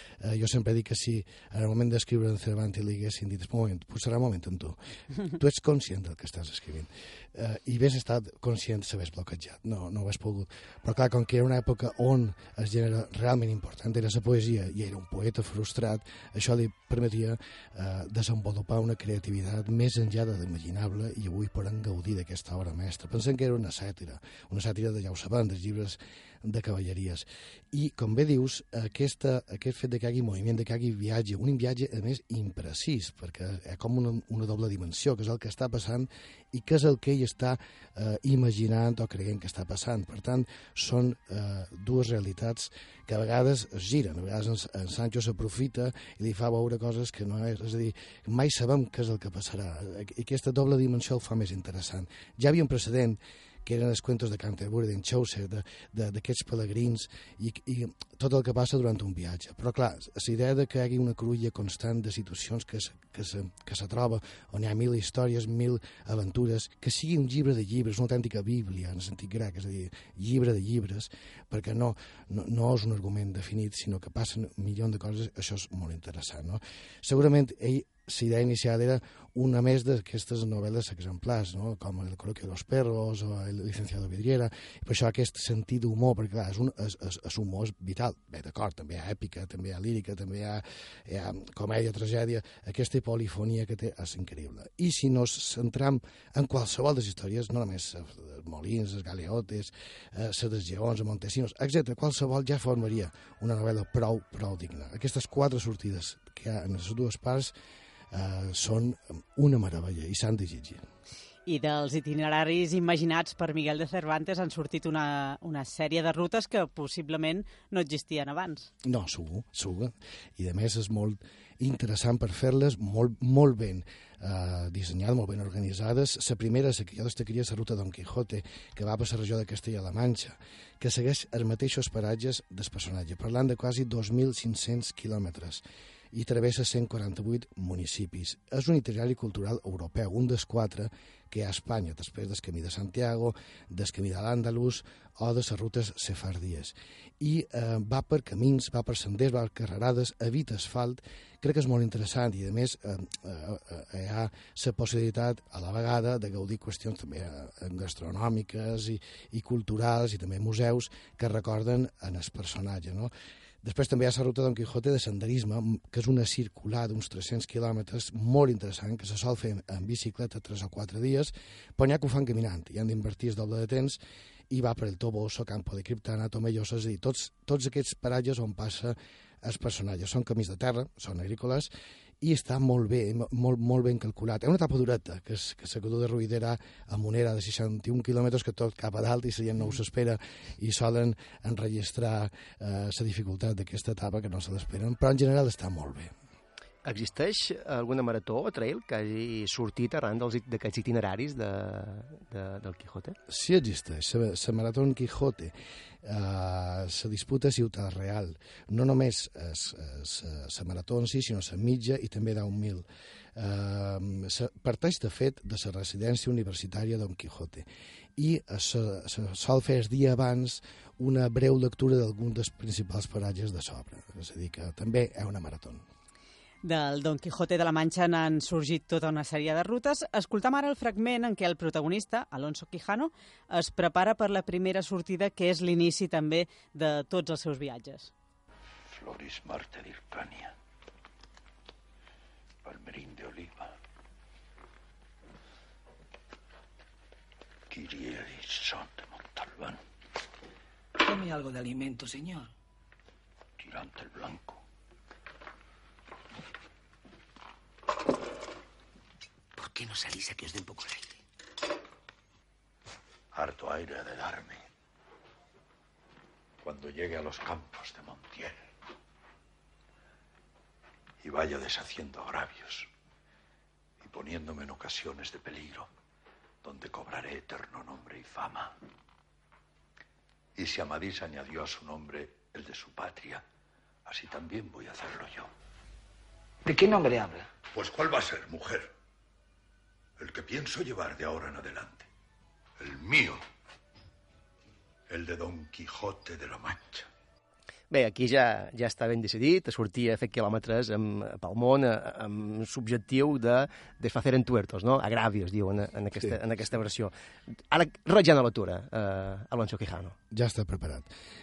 Eh, jo sempre dic que si en el moment d'escriure en Cervantes li haguessin dit, un moment, posarà un moment en tu. Tu ets conscient del que estàs escrivint. Eh, I hagués estat conscient s'hagués bloquejat, no, no ho hagués pogut. Però clar, com que era una època on el gènere realment important era la poesia i era un poeta frustrat, això li permetia eh, desenvolupar una creativitat més enllà de l'imaginable i avui podem gaudir d'aquesta obra mestra. Pensem que era una sàtira, una sàtira de, ja ho sabem, dels llibres de cavalleries. I, com bé dius, aquesta, aquest fet de que hi hagi moviment, de que hi hagi viatge, un viatge, a més, imprecís, perquè hi ha com una, una doble dimensió, que és el que està passant i que és el que ell està eh, imaginant o creient que està passant. Per tant, són eh, dues realitats que a vegades es giren, a vegades en, en Sancho s'aprofita i li fa veure coses que no és, és a dir, mai sabem què és el que passarà. Aquesta doble dimensió el fa més interessant. Ja hi havia un precedent que eren els cuentos de Canterbury, d'en Chaucer, d'aquests pelegrins, i, i tot el que passa durant un viatge. Però, clar, la idea de que hi hagi una cruïlla constant de situacions que que se, que se troba, on hi ha mil històries, mil aventures, que sigui un llibre de llibres, una autèntica bíblia, en el sentit grec, és a dir, llibre de llibres, perquè no, no, no és un argument definit, sinó que passen un milió de coses, això és molt interessant, no? Segurament ell la idea inicial era una més d'aquestes novel·les exemplars, no? com El col·loquio de los perros o El licenciado Vidriera, per això aquest sentit d'humor, perquè clar, és un, és, és, és humor vital. Bé, d'acord, també hi ha èpica, també hi ha lírica, també hi ha, hi ha comèdia, tragèdia, aquesta polifonia que té és increïble. I si nos centram en qualsevol de les històries, no només els Molins, els Galeotes, eh, les dels Lleons, els Montesinos, etc., qualsevol ja formaria una novel·la prou, prou digna. Aquestes quatre sortides que hi ha en les dues parts eh, són una meravella i s'han de llegir. I dels itineraris imaginats per Miguel de Cervantes han sortit una, una sèrie de rutes que possiblement no existien abans. No, segur, segur. I a més és molt interessant per fer-les molt, molt ben eh, dissenyades, molt ben organitzades. La primera, la que jo destacaria, la ruta Don Quijote, que va per la regió de Castella-La Manxa, que segueix els mateixos paratges del personatge, parlant de quasi 2.500 quilòmetres i travessa 148 municipis. És un itinerari cultural europeu, un dels quatre que hi ha a Espanya, després del camí de Santiago, del camí de l'Àndalus o de les rutes sefardies. I eh, va per camins, va per senders, va per carrerades, evita asfalt, crec que és molt interessant i a més eh, eh, hi ha la possibilitat a la vegada de gaudir qüestions també eh, gastronòmiques i, i culturals i també museus que recorden en el personatge. No? Després també hi ha la ruta Don Quijote de senderisme, que és una circular d'uns 300 quilòmetres molt interessant, que se sol fer en bicicleta 3 o 4 dies, però n'hi ha que ho fan caminant, i han d'invertir el doble de temps, i va per el Toboso, Campo de Criptana, Tomellosa, és a dir, tots, tots aquests paratges on passa els personatges. Són camins de terra, són agrícoles, i està molt bé, molt, molt ben calculat. És una etapa dureta, que és que s'acudó de Ruidera a Monera de 61 quilòmetres, que tot cap a dalt i la gent no us espera i solen enregistrar eh, la dificultat d'aquesta etapa que no se l'esperen, però en general està molt bé. Existeix alguna marató o trail que hagi sortit arran d'aquests itineraris de, de, del Quijote? Sí existeix. La Marató Quijote eh, se disputa a Ciutat Real. No només la marató en si, sinó la mitja i també d'un mil. Eh, parteix, de fet, de la residència universitària Don Quijote i se, se sol fer el dia abans una breu lectura d'algun dels principals paratges de sobre. És a dir, que també és una marató del Don Quijote de la Mancha n'han sorgit tota una sèrie de rutes. Escoltam ara el fragment en què el protagonista, Alonso Quijano, es prepara per la primera sortida, que és l'inici també de tots els seus viatges. Floris Marte d'Ircania, Palmerín de Oliva, Kirie y Son de Montalbán. Tome algo de alimento, señor. Tirante el Blanco. Qué no salís a que os dé un poco de aire? Harto aire ha de darme cuando llegue a los campos de Montiel y vaya deshaciendo agravios y poniéndome en ocasiones de peligro donde cobraré eterno nombre y fama. Y si Amadís añadió a su nombre el de su patria, así también voy a hacerlo yo. ¿De qué nombre habla? Pues ¿cuál va a ser, mujer? El que pienso llevar de ahora en adelante. El mío. El de Don Quijote de la Mancha. Bé, aquí ja, ja està ben decidit, sortir a fer quilòmetres amb, pel món amb l'objectiu de desfacer en tuertos, no? Agravios, diuen en aquesta, sí. en aquesta versió. Ara, ratllant a l'atura, eh, Alonso Quijano. Ja està preparat